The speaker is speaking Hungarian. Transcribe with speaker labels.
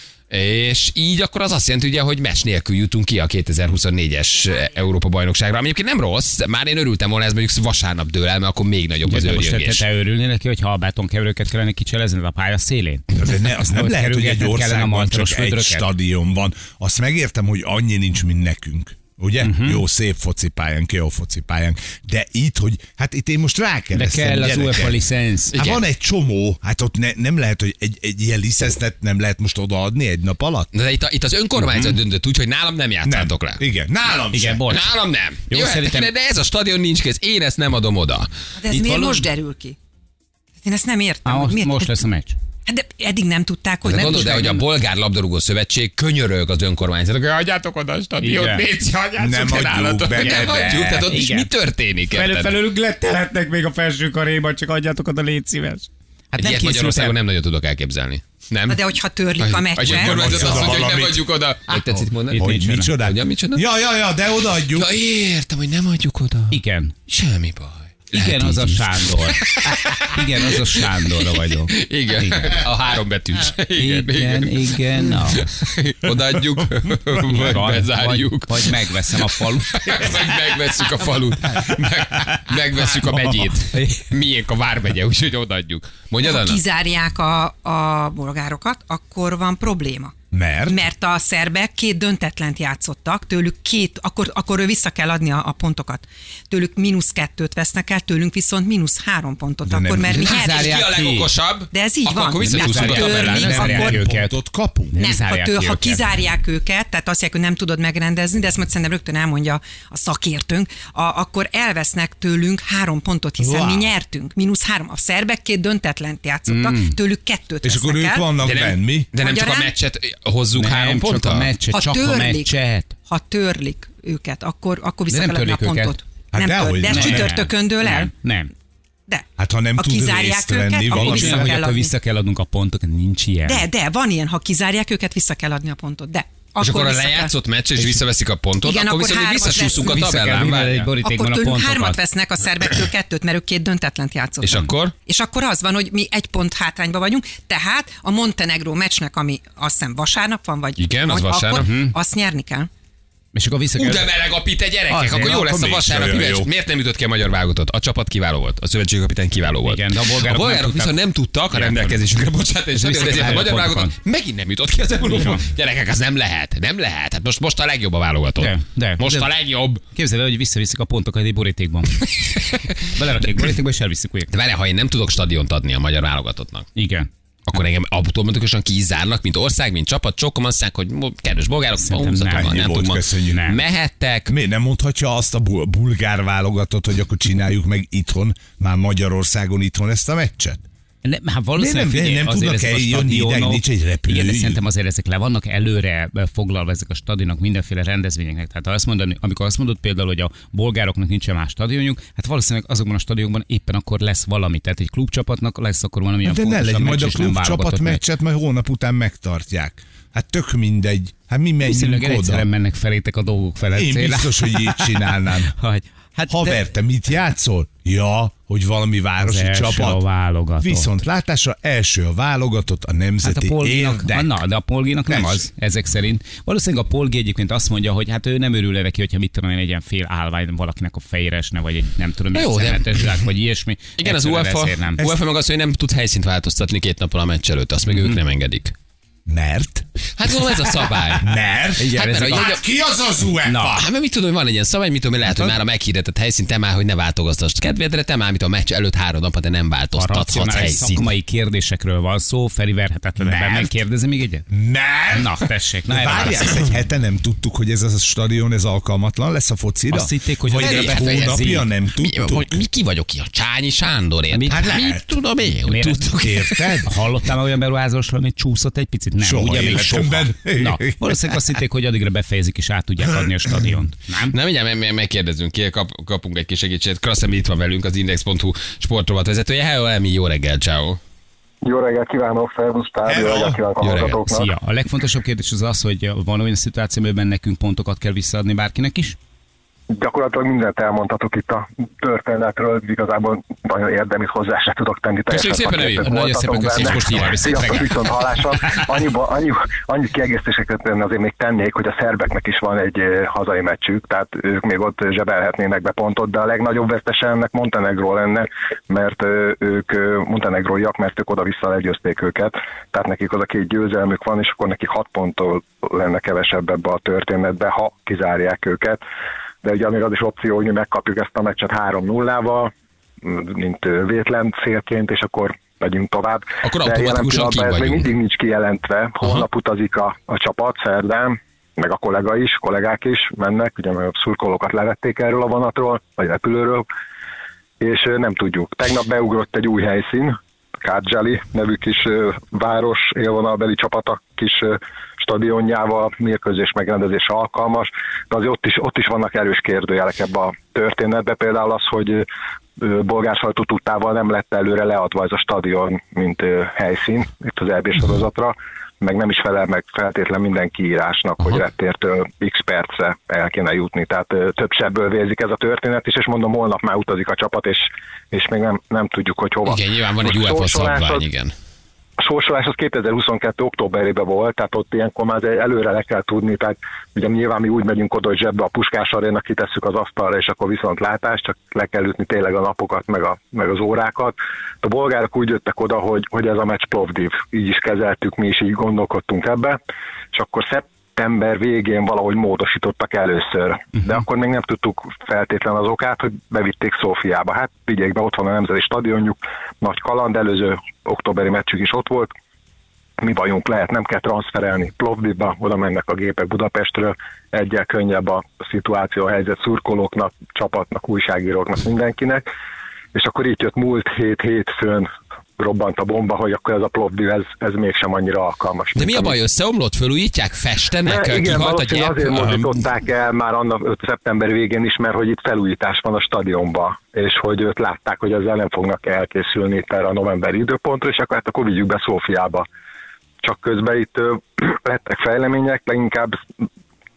Speaker 1: És így akkor az azt jelenti, ugye, hogy meccs nélkül jutunk ki a 2024-es Európa-bajnokságra, ami egyébként nem rossz, már én örültem volna, ez mondjuk vasárnap dől el, mert akkor még nagyobb az
Speaker 2: De most te,
Speaker 1: őrjöngés.
Speaker 2: te örülnél neki, hogy ha a betonkeverőket kellene kicselezni a pálya szélén?
Speaker 3: De Hát ne, az nem
Speaker 2: Hogy
Speaker 3: lehet, hogy egy
Speaker 2: kerülgetned kellene a
Speaker 3: országban
Speaker 2: maltros
Speaker 3: csak egy
Speaker 2: vödröket?
Speaker 3: stadion van. Azt megértem, hogy annyi nincs, mint nekünk. Ugye?
Speaker 2: Mhm.
Speaker 3: Uh-huh. Jó, szép focipályánk, jó focipályánk. De itt, hogy hát itt én most
Speaker 2: De
Speaker 3: rákeresztem
Speaker 2: kell az UEFA licensz.
Speaker 3: Hát
Speaker 1: Igen.
Speaker 3: van egy csomó, hát ott ne, nem lehet, hogy egy, egy ilyen licenszet nem lehet most odaadni egy nap alatt.
Speaker 1: Na, De itt, a, itt az önkormányzat döntött úgy, hogy nálam nem
Speaker 3: Nem.
Speaker 1: játszátok le.
Speaker 3: Igen, nálam
Speaker 2: Mhm. Igen,
Speaker 3: se.
Speaker 2: bocs.
Speaker 1: Nálam nem.
Speaker 2: Jó,
Speaker 1: Jöhet,
Speaker 2: szerintem-
Speaker 1: De ez a stadion nincs kész, én ezt nem adom oda.
Speaker 4: De ez
Speaker 2: Itt
Speaker 4: Itt miért
Speaker 2: valami-
Speaker 4: most derül ki? Hát Én ezt nem értem.
Speaker 2: Á,
Speaker 4: hogy
Speaker 2: most,
Speaker 4: miért...
Speaker 2: most lesz a meccs.
Speaker 4: Hát de eddig nem tudták, hogy
Speaker 1: De
Speaker 4: nem
Speaker 1: gondolod el, hogy a
Speaker 4: tudták,
Speaker 1: Bolgár Labdarúgó Szövetség könyörög az önkormányzatnak, hogy hagyjátok oda a stadiont,
Speaker 2: Igen.
Speaker 1: Béci, hagyjátok
Speaker 3: Nem
Speaker 1: el
Speaker 3: adjuk
Speaker 1: állatot.
Speaker 3: be,
Speaker 1: Nem
Speaker 3: be.
Speaker 1: adjuk, tehát ott is
Speaker 2: Igen.
Speaker 1: mi történik?
Speaker 2: Fel,
Speaker 1: érted?
Speaker 2: felőlük letelhetnek még a felső karéban, csak adjátok oda, légy szíves. Hát
Speaker 1: Egy ilyet Magyarországon nem nagyon tudok elképzelni. Nem?
Speaker 4: Na, Hát de hogyha törlik a
Speaker 1: A
Speaker 4: meccset,
Speaker 1: önkormányzat azt mondja, hogy nem
Speaker 3: Valamit.
Speaker 1: adjuk oda. Hogy tetszik mondani?
Speaker 2: Itt
Speaker 3: Hogy
Speaker 2: nincsenek.
Speaker 3: micsoda?
Speaker 1: Ugye, micsoda?
Speaker 3: Ja, ja, ja, de odaadjuk.
Speaker 1: Ja, értem, hogy nem adjuk oda.
Speaker 2: Igen.
Speaker 1: Semmi baj.
Speaker 2: Igen,
Speaker 1: Lehet
Speaker 2: az
Speaker 1: így
Speaker 2: a
Speaker 1: is.
Speaker 2: Sándor. Igen, az a Sándorra vagyok.
Speaker 1: Igen, a három betűs. Igen,
Speaker 2: Igen,
Speaker 1: igen.
Speaker 2: igen. na.
Speaker 1: Odaadjuk, vagy
Speaker 2: Van,
Speaker 1: bezárjuk.
Speaker 2: Vagy, vagy megveszem a falut.
Speaker 1: Meg, megvesszük a falut, meg, megvesszük a megyét. Miénk a vármegye, úgyhogy odaadjuk. Mondjad,
Speaker 4: ha
Speaker 1: Anna?
Speaker 4: kizárják a, a bolgárokat, akkor van probléma.
Speaker 3: Mert?
Speaker 4: Mert a szerbek két döntetlent játszottak, tőlük két, akkor, akkor ő vissza kell adni a, a pontokat. Tőlük mínusz kettőt vesznek el, tőlünk viszont mínusz három pontot,
Speaker 3: De
Speaker 4: akkor
Speaker 3: nem-
Speaker 4: mert mi
Speaker 3: nem
Speaker 4: nyertünk.
Speaker 1: Ki
Speaker 2: zárják
Speaker 1: a
Speaker 2: ki.
Speaker 1: legokosabb?
Speaker 4: De ez így
Speaker 1: akkor
Speaker 4: van.
Speaker 1: Akkor visszatúszunk a
Speaker 4: Nem zárják
Speaker 1: tabellát.
Speaker 4: ki.
Speaker 3: Nem
Speaker 4: Akkor-
Speaker 3: zárják őket. Pontot kapunk.
Speaker 2: Nem
Speaker 4: Nem, ha,
Speaker 2: zárják
Speaker 4: tő,
Speaker 2: ki
Speaker 4: ha
Speaker 2: őket.
Speaker 4: kizárják őket, tehát azt mondják, hogy nem tudod megrendezni, de ezt majd szerintem rögtön elmondja a szakértőnk, a, akkor elvesznek tőlünk három pontot, hiszen
Speaker 3: Wow.
Speaker 4: mi nyertünk. Mínusz három. A szerbek két döntetlent játszottak, tőlük kettőt
Speaker 3: Hmm. És
Speaker 4: vesznek
Speaker 3: akkor ők
Speaker 4: el.
Speaker 3: vannak
Speaker 1: De
Speaker 3: benn,
Speaker 1: nem,
Speaker 3: mi?
Speaker 1: de nem csak a
Speaker 4: Magyarán?
Speaker 1: meccset hozzuk
Speaker 2: Nem,
Speaker 1: három
Speaker 2: csak a
Speaker 1: ponttal?
Speaker 2: meccset.
Speaker 4: Ha
Speaker 2: csak a
Speaker 4: törlik,
Speaker 2: meccset.
Speaker 4: ha törlik őket, akkor, akkor vissza
Speaker 2: nem
Speaker 4: kell adni a
Speaker 2: törlik őket.
Speaker 4: pontot.
Speaker 3: Hát
Speaker 4: nem
Speaker 3: dehogy
Speaker 4: törlik, de
Speaker 3: nem.
Speaker 4: ez csütörtökön dől el.
Speaker 2: Nem, nem.
Speaker 4: De.
Speaker 3: Hát, ha nem
Speaker 4: ha
Speaker 3: tud
Speaker 4: kizárják
Speaker 3: részt venni
Speaker 4: őket, akkor
Speaker 3: valami-
Speaker 2: Nincs
Speaker 4: vissza
Speaker 2: olyan, hogy
Speaker 4: kell
Speaker 2: akkor
Speaker 4: adni.
Speaker 2: vissza kell adnunk a pontokat, nincs ilyen.
Speaker 4: De, de, van ilyen, ha kizárják őket, vissza kell adni a pontot. De.
Speaker 1: És akkor a
Speaker 4: vissza kell-
Speaker 1: lejátszott meccs, és visszaveszik a pontot,
Speaker 4: Igen,
Speaker 1: akkor,
Speaker 4: akkor
Speaker 1: viszont
Speaker 4: hármat
Speaker 1: visszasúszunk a
Speaker 4: leszünk.
Speaker 2: Vissza kell
Speaker 1: tabellán.
Speaker 2: vinni
Speaker 1: várjál.
Speaker 2: egy borítékban
Speaker 4: Akkor
Speaker 2: a
Speaker 4: tőlünk hármat
Speaker 2: pontokat.
Speaker 4: vesznek a szerbektől kettőt, mert ők két döntetlent játszottak.
Speaker 1: És akkor?
Speaker 4: És akkor az van, hogy mi egy pont hátrányba vagyunk, tehát a Montenegró meccsnek, ami azt hiszem vasárnap van, vagy
Speaker 1: Igen, az
Speaker 4: vagy
Speaker 1: vasárnap.
Speaker 4: Akkor,
Speaker 1: Mhm.
Speaker 4: azt nyerni kell.
Speaker 2: És akkor vissza
Speaker 1: Ú, de
Speaker 2: kell...
Speaker 1: meleg a pite gyerekek,
Speaker 2: Azért,
Speaker 1: akkor jó
Speaker 2: akkor
Speaker 1: lesz a
Speaker 3: még
Speaker 1: vasárnapi
Speaker 3: nagyon
Speaker 1: meccs.
Speaker 3: jó.
Speaker 1: Miért nem jutott ki a magyar válogatott? A csapat kiváló volt, a szövetségkapitány kiváló volt.
Speaker 2: Igen, de a bolgárok nem
Speaker 1: bolgárok
Speaker 2: tudták.
Speaker 1: viszont nem tudtak a
Speaker 2: Igen,
Speaker 1: rendelkezésükre, bocsánat, és nem
Speaker 2: vissza
Speaker 1: ezért a
Speaker 2: kell
Speaker 1: magyar
Speaker 2: állni a
Speaker 1: válogatott
Speaker 2: pontokon.
Speaker 1: megint nem jutott ki az Európa. Gyerekek, az nem lehet, nem lehet. Hát most, most a legjobb a válogatott.
Speaker 2: De, de.
Speaker 1: most
Speaker 2: De-
Speaker 1: a legjobb.
Speaker 2: Képzeld el, hogy visszaviszik a pontokat egy borítékban. Belerakják borítékba, és elviszik újra.
Speaker 1: De vele, ha én nem tudok stadiont adni a magyar válogatottnak,
Speaker 2: Igen.
Speaker 1: akkor engem automatikusan kiizárnak, mint ország, mint csapat, sokan azt hogy mo- kedves bolgárok,
Speaker 2: Szerintem
Speaker 1: húzatok
Speaker 2: nem.
Speaker 1: van,
Speaker 3: Ennyi
Speaker 1: nem
Speaker 3: volt,
Speaker 1: tudom,
Speaker 3: köszönjük.
Speaker 1: van. mehettek,
Speaker 3: Miért nem mondhatja azt a bul- bulgár válogatott, hogy akkor csináljuk meg itthon, már Magyarországon itthon ezt a meccset?
Speaker 2: Nem, hát valószínűleg
Speaker 3: Miért nem-
Speaker 2: figyelj,
Speaker 3: nem
Speaker 2: azért
Speaker 3: tudnak
Speaker 2: ezek a
Speaker 3: eljönni
Speaker 2: stadionok-
Speaker 3: ideig, nincs egy repülőjük?
Speaker 2: Igen, de szerintem azért ezek le vannak előre eh, foglalva ezek a stadionok mindenféle rendezvényeknek. Tehát ha azt mondani, amikor azt mondod például, hogy a bolgároknak nincsen más stadionjuk, hát valószínűleg azokban a stadionokban éppen akkor lesz valami. Tehát egy klubcsapatnak lesz akkor valami olyan
Speaker 3: Hát De ne
Speaker 2: fontos
Speaker 3: legyen,
Speaker 2: meccs,
Speaker 3: majd a
Speaker 2: és nem
Speaker 3: klub
Speaker 2: válogatott
Speaker 3: csapat
Speaker 2: meccs.
Speaker 3: meccset majd hónap után megtartják. Hát tök mindegy. Hát mi menjünk
Speaker 2: Viszonylag
Speaker 3: oda.
Speaker 2: egyszerűen mennek felétek a dolgok felett.
Speaker 3: Én
Speaker 2: célra.
Speaker 3: biztos, hogy így csinálnám.
Speaker 2: Hogy, hát
Speaker 3: Haver, te mit játszol? Ja, hogy valami
Speaker 2: Az
Speaker 3: városi
Speaker 2: első
Speaker 3: csapat.
Speaker 2: a válogatott.
Speaker 3: Viszont látásra első a válogatott, a
Speaker 2: Hát a
Speaker 3: nemzeti hát
Speaker 2: polginak,
Speaker 3: érdek.
Speaker 2: na, de a polginak nem
Speaker 3: Persze.
Speaker 2: az, ezek szerint. Valószínűleg a polgi egyébként azt mondja, hogy hát ő nem örül neki, hogyha mit tudom én, egy ilyen fél állvány valakinek a fejére esne, vagy egy nem tudom,
Speaker 1: Jó,
Speaker 2: egy
Speaker 1: de-
Speaker 2: szemetes zsák, vagy ilyesmi.
Speaker 1: Igen, az
Speaker 2: Egyszerűen
Speaker 1: UEFA,
Speaker 2: ezért nem.
Speaker 1: UEFA meg az, hogy nem tud helyszínt változtatni két nappal a meccs előtt, azt meg ők nem engedik.
Speaker 3: Mert?
Speaker 1: Hát gondolom ez a szabály.
Speaker 3: Mert?
Speaker 2: Igen,
Speaker 1: Hát, mert
Speaker 2: ezek
Speaker 1: a
Speaker 2: a-
Speaker 1: jegy-
Speaker 3: Hát ki az az UEFA?
Speaker 2: Na.
Speaker 1: Hát mert mit tudom, hogy van egy ilyen szabály, mit tudom, én, lehet, hogy már a meghirdetett helyszín, te már, hogy ne változtass kedvedre, te már, mint a meccs előtt három napra, te nem
Speaker 2: a
Speaker 1: változtathatsz
Speaker 2: racionális
Speaker 1: helyszínt.
Speaker 2: szakmai kérdésekről van szó, Feri verhetetlenebben
Speaker 3: Mert-
Speaker 2: megkérdezi még egyet?
Speaker 3: Mert?
Speaker 2: Na, tessék, na erre
Speaker 3: Várjál,
Speaker 2: válasz.
Speaker 3: ezt egy hete nem tudtuk, hogy ez a stadion, ez alkalmatlan lesz a focira?
Speaker 2: Azt hitték, hogy
Speaker 3: Vagy
Speaker 2: az
Speaker 3: egy
Speaker 2: elején
Speaker 3: hónapja
Speaker 2: fejezik.
Speaker 3: nem
Speaker 1: Mi,
Speaker 3: tudtuk.
Speaker 1: hogy mi ki vagyok ki? A Csányi Sándor ért? Hát mit
Speaker 3: lehet.
Speaker 1: tudom én, hogy
Speaker 2: Miért?
Speaker 1: tudtuk.
Speaker 3: Érted?
Speaker 2: Hallottál már olyan beruházásról, amit csúszott egy picit? Nem,
Speaker 3: Soha
Speaker 2: ugye még soha.
Speaker 3: életemben.
Speaker 2: Na, valószínűleg azt hitték, hogy addigra befejezik és át tudják adni a stadiont. Nem?
Speaker 1: Na mindjárt meg- meg- megkérdezünk ki, kap, kapunk egy kis segítséget. Kraszem itt van velünk az Index.hu sportrovat vezetője. Hello, Emi, jó reggel, ciao.
Speaker 5: Jó reggelt kívánok, szervusz, pár, jó
Speaker 3: Hello.
Speaker 5: reggelt kívánok a
Speaker 1: Jó reggelt,
Speaker 5: hallgatóknak.
Speaker 2: Szia. A legfontosabb kérdés az az, hogy van olyan szituáció, amiben nekünk pontokat kell visszaadni bárkinek is?
Speaker 5: Gyakorlatilag mindent elmondhatok itt a történetről, igazából nagyon érdemit hozzá se tudok tenni. teljesen
Speaker 1: szépen, Evi.
Speaker 5: szakértőt
Speaker 2: Nagyon szépen
Speaker 5: voltatok
Speaker 2: köszönjük,
Speaker 5: benne.
Speaker 2: most hívják, viszont
Speaker 5: Sziasztok,
Speaker 2: reggelt.
Speaker 5: viszont hallásra. Annyiba, annyi, annyi kiegészítéseket én azért még tennék, hogy a szerbeknek is van egy eh, hazai meccsük, tehát ők még ott zsebelhetnének be pontot, de a legnagyobb vesztese ennek Montenegró lenne, mert eh, ők eh, montenegróiak, mert ők oda-vissza legyőzték őket, tehát nekik az a két győzelmük van, és akkor nekik hat ponttól lenne kevesebb ebbe a történetbe, ha kizárják őket. De ugye még az is opció, hogy mi megkapjuk ezt a meccset 3-0-val, mint ö, vétlen célként, és akkor megyünk tovább.
Speaker 1: Akkor
Speaker 5: De jelen
Speaker 1: automatikusan kik
Speaker 5: pillanatban ez még
Speaker 1: vagyunk.
Speaker 5: mindig nincs kijelentve. Holnap utazik a, a csapat szerdán, meg a kollega is, kollégák is mennek, ugye mert a szurkolókat levették erről a vonatról, vagy repülőről, és ö, nem tudjuk. Tegnap beugrott egy új helyszín, Kádzseli nevű kis ö, város élvonalbeli csapatak kis ö, stadionjával mérkőzés megrendezése alkalmas, de azért ott is, ott is vannak erős kérdőjelek ebbe a történetbe, például az, hogy ö, ö, bolgár sajtó tudtával nem lett előre leadva ez a stadion, mint ö, helyszín itt az EB sorozatra, meg nem is felel meg feltétlen minden kiírásnak, Aha. hogy reptértől x percre el kéne jutni. Tehát ö, több sebből vérzik ez a történet is, és mondom, holnap már utazik a csapat, és, és még nem, nem tudjuk, hogy hova.
Speaker 1: Igen, nyilván van egy
Speaker 5: Most
Speaker 1: UEFA
Speaker 5: sorsolás az-
Speaker 1: szabvány, igen.
Speaker 5: a sorsolás az 2022. októberében volt, tehát ott ilyenkor már előre le kell tudni, tehát ugye nyilván mi úgy megyünk oda, hogy zsebbe a puskás arénak kitesszük az asztalra, és akkor viszont látás, csak le kell ütni tényleg a napokat, meg, a, meg az órákat. A bolgárok úgy jöttek oda, hogy, hogy ez a meccs Plovdiv, így is kezeltük, mi is így gondolkodtunk ebbe, és akkor szeptember végén valahogy módosítottak először,
Speaker 1: Mhm.
Speaker 5: uh-huh. de akkor még nem tudtuk feltétlen az okát, hogy bevitték Szófiába. Hát vigyék be, ott van a Nemzeti Stadionjuk, nagy kaland, előző októberi meccsük is ott volt, mi bajunk lehet, nem kell transferelni Plovdivba, oda mennek a gépek Budapestről, egyel könnyebb a szituáció, a helyzet szurkolóknak, csapatnak, újságíróknak, mindenkinek, és akkor itt jött múlt hét hétfőn robbant a bomba, hogy akkor ez a Plovdiv, ez, ez mégsem annyira alkalmas.
Speaker 1: De mi a
Speaker 5: Mint
Speaker 1: baj, összeomlott, fölújítják, festenek,
Speaker 5: de igen,
Speaker 1: kihalt a gyep?
Speaker 5: valószínűleg azért
Speaker 1: Öm,
Speaker 5: mozdították el már annak 5. szeptember végén is, mert hogy itt felújítás van a stadionba, és hogy őt látták, hogy ezzel nem fognak elkészülni itt erre a novemberi időpontra, és akkor hát akkor vigyük be Szófiába. Csak közben itt ö, lettek fejlemények, leginkább